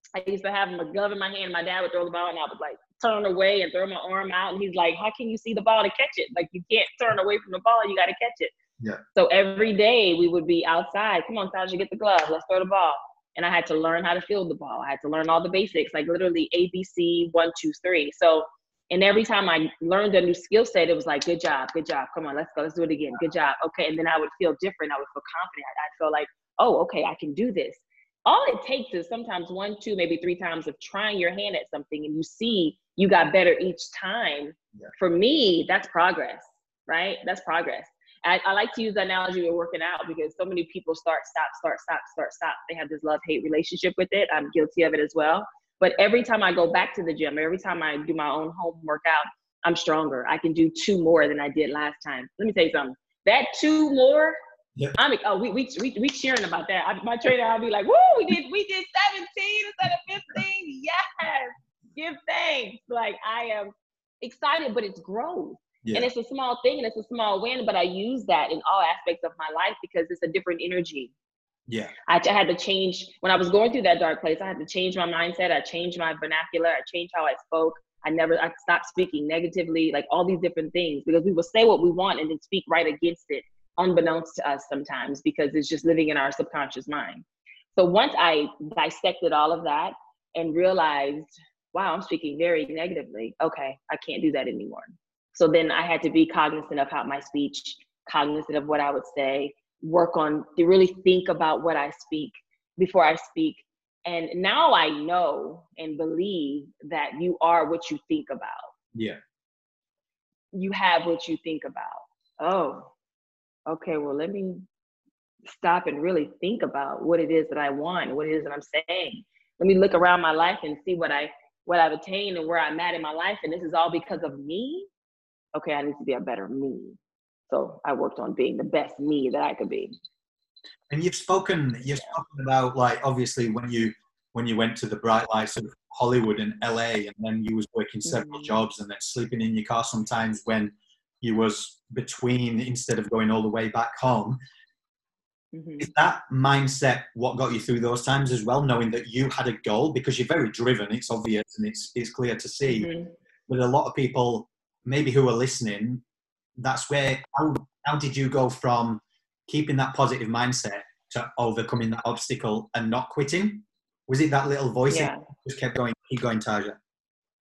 I used to have a glove in my hand. My dad would throw the ball and I would like turn away and throw my arm out. And he's like, how can you see the ball to catch it? Like you can't turn away from the ball. You got to catch it. Yeah. So every day we would be outside. Come on, Tasha, get the glove. Let's throw the ball. And I had to learn how to field the ball. I had to learn all the basics, like literally ABC, one, two, three. So and every time I learned a new skill set, it was like, good job, good job. Come on, let's go, let's do it again. Good job. Okay. And then I would feel different. I would feel confident. I'd feel like, oh, okay, I can do this. All it takes is sometimes one, two, maybe three times of trying your hand at something and you see you got better each time. Yeah. For me, that's progress, right? That's progress. I, I, like to use the analogy with working out because so many people start, stop, start, stop, start, stop. They have this love hate relationship with it. I'm guilty of it as well. But every time I go back to the gym, every time I do my own home workout, I'm stronger. I can do two more than I did last time. Let me tell you something. That two more, yeah. I'm oh we we we, we cheering about that. I, my trainer, I'll be like, woo, we did we did 17 instead of 15. Yes, give thanks. Like I am excited, but it's growth. Yeah. And it's a small thing and it's a small win, but I use that in all aspects of my life because it's a different energy. Yeah. I, I had to change when I was going through that dark place. I had to change my mindset. I changed my vernacular. I changed how I spoke. I never, I stopped speaking negatively, like all these different things, because we will say what we want and then speak right against it, unbeknownst to us sometimes, because it's just living in our subconscious mind. So once I dissected all of that and realized, wow, I'm speaking very negatively. Okay, I can't do that anymore. So then I had to be cognizant of how my speech, cognizant of what I would say, work on to really think about what I speak before I speak. And now I know and believe that you are what you think about. Yeah. You have what you think about. Oh, okay. Well, let me stop and really think about what it is that I want, what it is that I'm saying. Let me look around my life and see what I what I've attained and where I'm at in my life. And this is all because of me. Okay, I need to be a better me. So I worked on being the best me that I could be. And you've spoken, you've spoken about like obviously when you when you went to the bright lights of Hollywood and LA, and then you was working several mm-hmm. jobs, and then sleeping in your car sometimes when you was between instead of going all the way back home. Mm-hmm. Is that mindset what got you through those times as well, knowing that you had a goal? Because you're very driven, it's obvious and it's it's clear to see. Mm-hmm. But a lot of people, maybe who are listening, that's where how, how did you go from keeping that positive mindset to overcoming that obstacle and not quitting? Was it that little voice yeah. that just kept going, keep going, Taja?